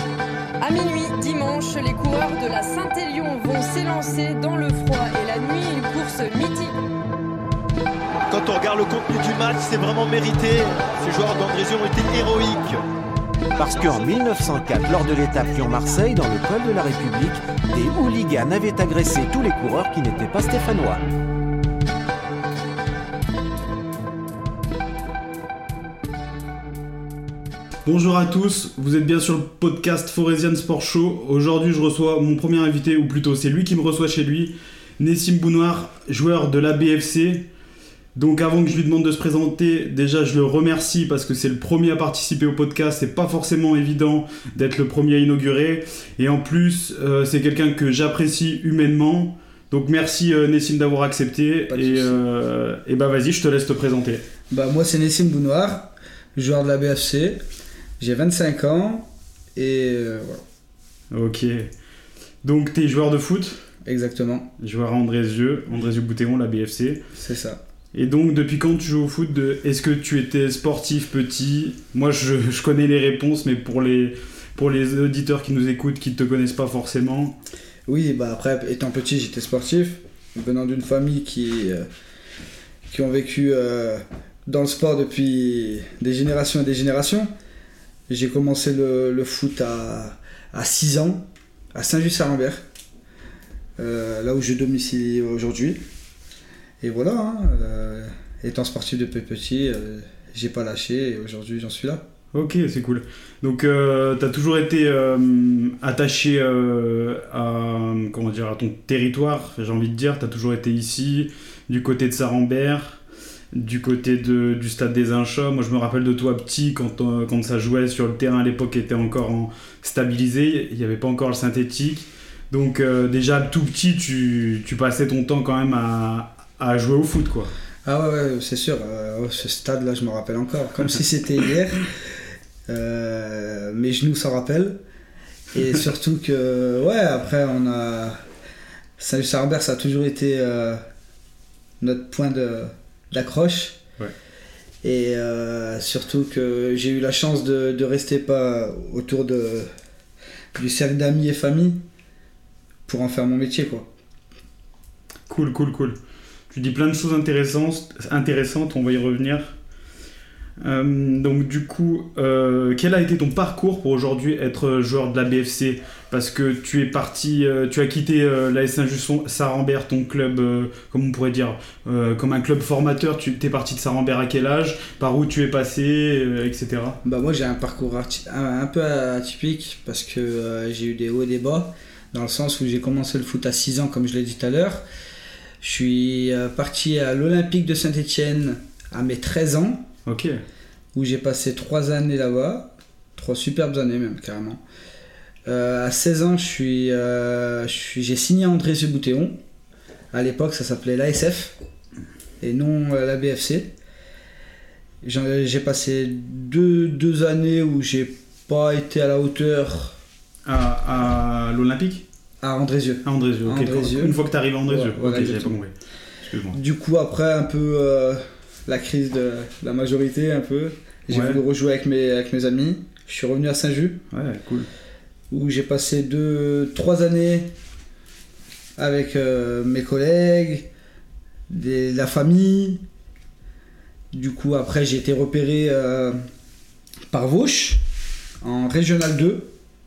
À minuit dimanche, les coureurs de la Saint-Élion vont s'élancer dans le froid et la nuit, une course mythique. Quand on regarde le contenu du match, c'est vraiment mérité. Ces joueurs d'Andrézieux ont été héroïques. Parce qu'en 1904, lors de l'étape Lyon-Marseille, dans le col de la République, des hooligans avaient agressé tous les coureurs qui n'étaient pas stéphanois. Bonjour à tous, vous êtes bien sur le podcast Foresian Sport Show. Aujourd'hui, je reçois mon premier invité, ou plutôt c'est lui qui me reçoit chez lui, Nessim Bounoir, joueur de la BFC. Donc avant que je lui demande de se présenter, déjà je le remercie parce que c'est le premier à participer au podcast, c'est pas forcément évident d'être le premier à inaugurer. Et en plus, euh, c'est quelqu'un que j'apprécie humainement. Donc merci euh, Nessim d'avoir accepté. Et, euh, et, bah vas-y, je te laisse te présenter. Bah moi c'est Nessim Bounoir, joueur de la BFC. J'ai 25 ans et euh, voilà. Ok. Donc t'es joueur de foot Exactement. Joueur à Andrézieux, Andrézieux Boutéon, la BFC. C'est ça. Et donc, depuis quand tu joues au foot de... Est-ce que tu étais sportif petit Moi, je, je, connais les réponses, mais pour les, pour les auditeurs qui nous écoutent, qui ne te connaissent pas forcément. Oui, bah après, étant petit, j'étais sportif, venant d'une famille qui, euh, qui ont vécu euh, dans le sport depuis des générations et des générations. J'ai commencé le, le, foot à, à 6 ans, à Saint-Just-à-Lambert, euh, là où je domicile aujourd'hui. Et voilà, hein, euh, étant sportif depuis petit, euh, j'ai pas lâché et aujourd'hui j'en suis là. Ok, c'est cool. Donc, euh, tu as toujours été attaché euh, à, comment dire, à ton territoire, j'ai envie de dire. Tu as toujours été ici, du côté de Sarambert, du côté de, du stade des Inchats. Moi, je me rappelle de toi petit, quand, euh, quand ça jouait sur le terrain à l'époque, qui était encore en stabilisé, il n'y avait pas encore le synthétique. Donc, euh, déjà tout petit, tu, tu passais ton temps quand même à, à jouer au foot, quoi. Ah ouais, ouais c'est sûr. Euh, ce stade-là, je me rappelle encore, comme si c'était hier. Euh, mes genoux s'en rappellent. Et surtout que, ouais, après, on a. saint Sarbert, ça a toujours été euh, notre point d'accroche. Ouais. Et euh, surtout que j'ai eu la chance de, de, rester pas autour de, du cercle d'amis et famille pour en faire mon métier, quoi. Cool, cool, cool tu dis plein de choses intéressantes, intéressantes on va y revenir. Euh, donc du coup, euh, quel a été ton parcours pour aujourd'hui être joueur de la BFC Parce que tu es parti, euh, tu as quitté la S1 Jusson, Sarambert, ton club, euh, comme on pourrait dire, euh, comme un club formateur. Tu t'es parti de Sarambert à quel âge Par où tu es passé, euh, etc. Bah moi j'ai un parcours un, un, peu atypique parce que euh, j'ai eu des hauts et des bas dans le sens où j'ai commencé le foot à 6 ans comme je l'ai dit tout à l'heure. Je suis euh, parti à l'Olympique de Saint-Étienne à mes 13 ans. Ok. Où j'ai passé 3 années là-bas. 3 superbes années même, carrément. Euh, à 16 ans, je suis, euh, j'ai signé André Zuboutéon. À l'époque, ça s'appelait l'ASF et non euh, la BFC. J'ai passé 2 deux, deux, années où j'ai pas été à la hauteur. à, à l'Olympique à Andrézieux. À Andrézieux, okay. Andrézieux. Une fois que tu arrives à Andrézieux. Ouais, voilà, okay, pas compris. Du coup, après, un peu euh, la crise de la majorité, un peu, j'ai ouais. voulu rejouer avec mes, avec mes amis. Je suis revenu à Saint-Just. Ouais, cool. Où j'ai passé deux, trois années avec euh, mes collègues, des, la famille. Du coup, après, j'ai été repéré euh, par Vauche en Régional 2,